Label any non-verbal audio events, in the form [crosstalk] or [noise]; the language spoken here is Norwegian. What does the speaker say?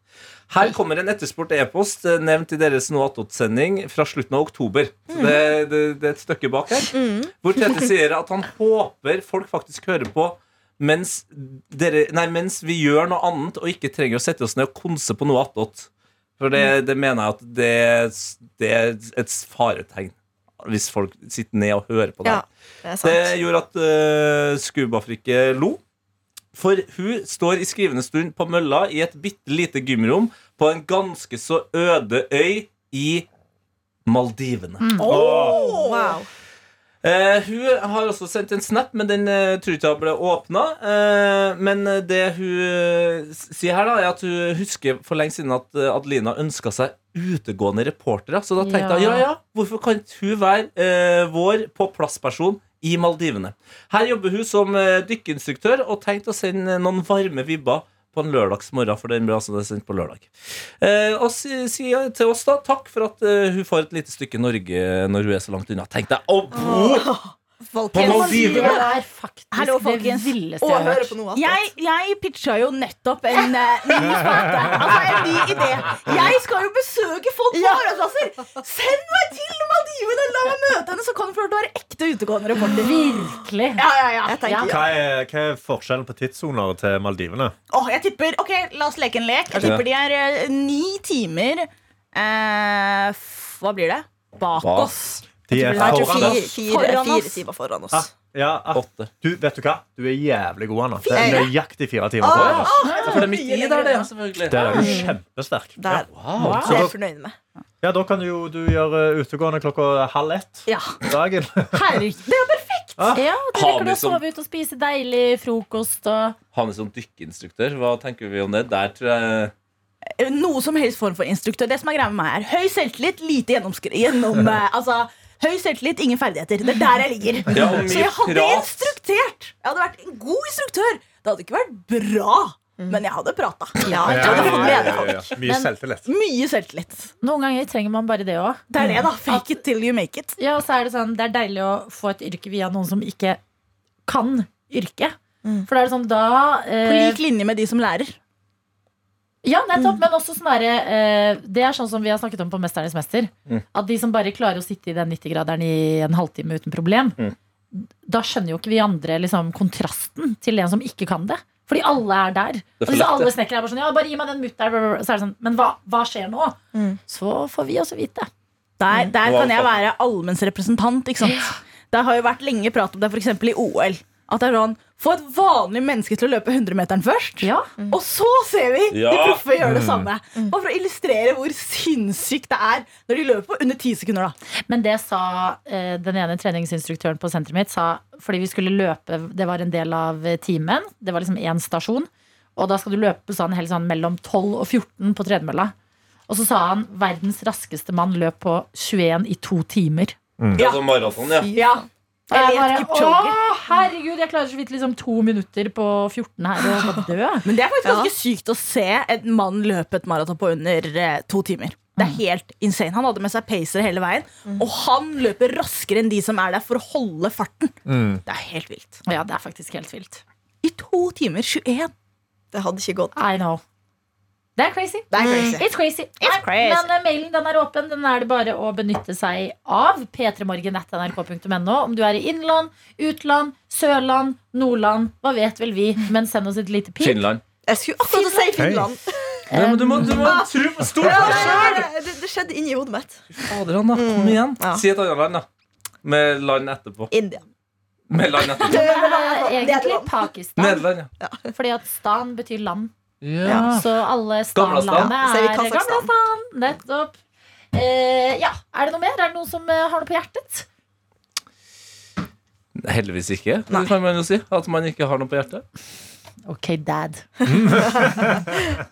her kommer en etterspurt e-post eh, nevnt i deres Noatot-sending fra slutten av oktober. Så det, det, det er et stykke bak her. Hvor Tete sier at han håper folk faktisk hører på mens, dere, nei, mens vi gjør noe annet og ikke trenger å sette oss ned og konse på noe attåt. For det, det mener jeg at det, det er et faretegn hvis folk sitter ned og hører på det. Ja, her. det er Det sant. gjorde at uh, Skubafrikke lo. For hun står i skrivende stund på mølla i et bitte lite gymrom på en ganske så øde øy i Maldivene. Mm. Åh, wow. Eh, hun har også sendt en snap, men den eh, tror ikke jeg ble åpna. Eh, men det hun eh, s- sier her, da, er at hun husker for lenge siden at eh, Adelina ønska seg utegående reportere. Så da tenkte hun Ja. ja. ja hvorfor kan ikke hun være eh, vår på plass-person i Maldivene? Her jobber hun som eh, dykkeinstruktør og tenkte å sende noen varme vibber på en lørdagsmorgen, for den ble altså sendt på lørdag. Eh, og si, si til oss, da, takk for at eh, hun får et lite stykke Norge når hun er så langt unna. Tenk deg å bo på Det Maldivene! er faktisk Hallo, det folkens. villeste Og jeg har høre hørt. på noe Jeg, attåt. jeg pitcha jo nettopp en eh, ny [laughs] spalte. Altså en ny idé. Jeg skal jo besøke folk på arbeidsplasser! Send meg til Maldivene! La meg møte henne, så kan hun få lov til å være ekte utegående reporter. Virkelig. Ja, ja, ja. Jeg tenker Hva er, hva er forskjellen på tidssoner til Maldivene? Åh, jeg tipper, ok, La oss leke en lek. Jeg tipper de er eh, ni timer eh, f- Hva blir det? Bak Bak. oss. De er ja. foran Fire, oss. fire, Foran oss. fire timer foran Ah, oss. ja, ah, Åtte. du, vet du hva? Du er jævlig god, Anna. Det er nøyaktig fire timer. foran oss. altså. For det er midt i der, det, selvfølgelig. Der er du kjempesterk. Ja. Der. Wow. Det er jeg fornøyd med. ja, da kan du jo du gjøre eh, utegående klokka halv ett Ja. dagen. Herregud, det er jo perfekt! Ja, du Har rekker vi å som- sove ut og spise deilig frokost og Han er som dykkeinstruktør. Hva tenker vi om det? Der tror jeg Noe som helst form for instruktør. Det som er greia med meg, er høy selvtillit, lite [laughs] gjennomskri... Gjennom, eh, altså, høy selvtillit, ingen ferdigheter. Det er der jeg ligger. Ja, og mye Så jeg hadde prat. instruktert. Jeg hadde vært en god instruktør. Det hadde ikke vært bra, men jeg hadde prata. Ja, jeg Ja, hadde fått ja, glede ja, av det. ja, ja. Mye selvtillit. Mye selvtillit. Noen ganger trenger man bare det òg. Det er det, da. Fake it till you make it. Ja, og så er det sånn, det er deilig å få et yrke via noen som ikke kan yrket. For da er det sånn, da Mm. På eh, lik linje med de som lærer. Ja, nettopp, Mm. men også sånn derre eh, Det er sånn som vi har snakket om på Mesternes mester. Mm. At de som bare klarer å sitte i den 90-graderen i en halvtime uten problem, Mm. da skjønner jo ikke vi andre liksom, kontrasten til en som ikke kan det. Fordi alle er der. er Og for disse lett, alle det. snekkere er bare sånn Ja, bare gi meg den mutteren. blah, blah, blah. Så er det sånn, men hva, hva skjer nå? Mm. Så får vi også vite. Der, der Wow, kan jeg fuck. være allmennsrepresentant. Ikke sant? Det har jo vært lenge prat om det, f.eks. i OL. At det er sånn, Få et vanlig menneske til å løpe 100-meteren først, Ja. og så ser vi Ja. de proffe gjøre det samme. Bare for å illustrere hvor sinnssykt det er når de løper på under 10 sekunder. da Men det sa eh, den ene treningsinstruktøren på senteret mitt. Sa, fordi vi skulle løpe, det var en del av eh, timen. Det var liksom én stasjon. Og da skal du løpe sånn, helt sånn mellom 12 og 14 på tredemølla. Og så sa han verdens raskeste mann løp på 21 i to timer. Det er sånn maraton, ja. Ja. Og Eller jeg et bare, Kipchoge. Å, herregud, jeg klarer så vidt liksom to minutter på 14 her og skal dø. Men det er faktisk ganske sykt å se en mann løpe et maraton på under eh, to timer. Det er helt insane. Han hadde med seg pacere hele veien, og han løper raskere enn de som er der, for å holde farten. Det er helt vilt. Ja, det er faktisk helt vilt. I to timer 21. Det hadde ikke gått. I know. Det er crazy. Det er crazy. It's crazy. Nei, crazy. Men eh, mailen den er åpen. Den er det bare å benytte seg av. p3morgen.nrk.no. Om du er i innland, utland, sørland, nordland, hva vet vel vi. Men send oss et lite pip. Finland. Jeg skulle akkurat si Finland. Nei, men du må, du må tro på stol på deg Nei, sjøl! Det, det skjedde inni hodet mitt. Mm. Fader, Anna. Kom igjen. Ja. Si et annet land, da. Med land etterpå. India. Mellom nettopp. Det er er Eh, egentlig Nederland. Pakistan, Nederland, [laughs] ja. fordi at stan betyr land. ja. Så alle Gamla stan. stanlandene Så er vi er Kasakhstan. Gamlastan. Nettopp. Eh, ja, Er det noe mer? Er det noen som eh, har noe på hjertet? Heldigvis ikke, det kan man jo si. At man ikke har noe på hjertet. Ok, dad.